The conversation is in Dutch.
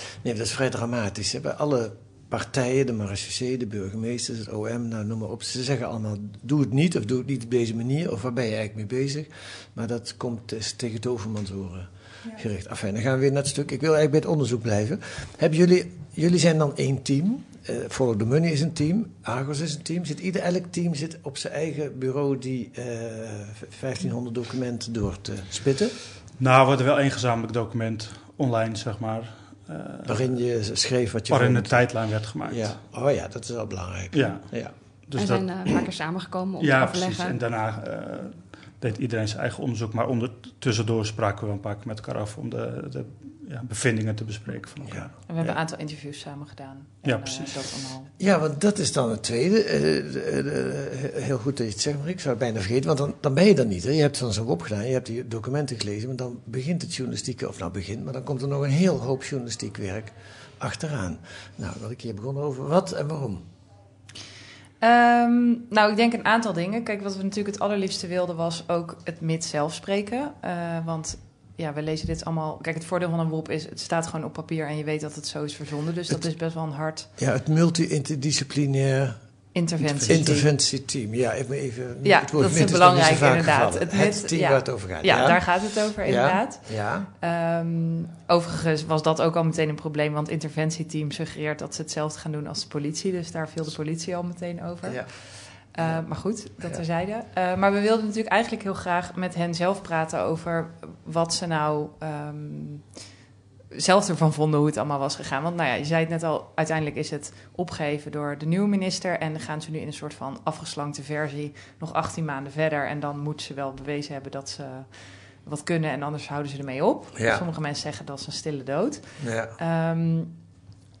nee, dat is vrij dramatisch. Hè? Bij alle partijen, de marechaussee, de burgemeesters, het OM, nou, noem maar op. Ze zeggen allemaal, doe het niet of doe het niet op deze manier. Of waar ben je eigenlijk mee bezig? Maar dat komt is tegen het overmans horen gericht. Enfin, dan gaan we weer naar het stuk. Ik wil eigenlijk bij het onderzoek blijven. Hebben jullie, jullie zijn dan één team. Eh Follow the Money is een team. Argos is een team. Zit ieder, elk team zit op zijn eigen bureau die eh 1500 documenten door te spitten. Nou, we hadden wel één gezamenlijk document online, zeg maar. eh, Waarin je schreef wat je waarin vond. een tijdlijn werd gemaakt. Ja, oh ja, dat is wel belangrijk. Ja, Ja. dus en dat, zijn eh, paar keer samengekomen om ja te precies. overleggen. En daarna eh, deed iedereen zijn eigen onderzoek. Maar ondertussendoor spraken we een paar keer met elkaar af om de, de ja, bevindingen te bespreken van elkaar. Ja. En we hebben een aantal interviews samen gedaan. Ja, En, eh, precies. dat allemaal. ja, want dat is dan het tweede. Eh, de- heel goed dat je het zegt, maar ik zou het bijna vergeten. Want dan, dan ben je er niet. Hè. Je hebt dan zo opgedaan, je hebt die documenten gelezen. Maar dan begint het journalistieke, of nou begint, maar dan komt er nog een heel hoop journalistiek werk achteraan. Nou, wat ik hier begonnen over wat en waarom. Ehm, nou, ik denk een aantal dingen. Kijk, wat we natuurlijk het allerliefste wilden was ook het mid zelf spreken. Eh, want ja, we lezen dit allemaal... Kijk, het voordeel van een WOP is, het staat gewoon op papier... en je weet dat het zo is verzonden. Dus dat is best wel een hard Ja, het multi-interdisciplinair interventie. interventieteam. Ja, even, even Ja, het woord dat is het belangrijke vaak inderdaad. Het Het, team ja. waar het over gaat. Ja, daar gaat het over inderdaad. Ja, Ehm, overigens was dat ook al meteen een probleem... want interventieteam suggereert dat ze hetzelfde gaan doen als de politie. Dus daar viel de politie al meteen over. ja. Uh, maar goed, dat Ja. terzijde. Uh, maar we wilden natuurlijk eigenlijk heel graag met hen zelf praten over wat ze nou um, zelf ervan vonden hoe het allemaal was gegaan. Want nou ja, je zei het net al, uiteindelijk is het opgegeven door de nieuwe minister. En dan gaan ze nu in een soort van afgeslankte versie nog 18 maanden verder. En dan moeten ze wel bewezen hebben dat ze wat kunnen en anders houden ze ermee op. Ja. Sommige mensen zeggen dat is een stille dood. Ja. Um,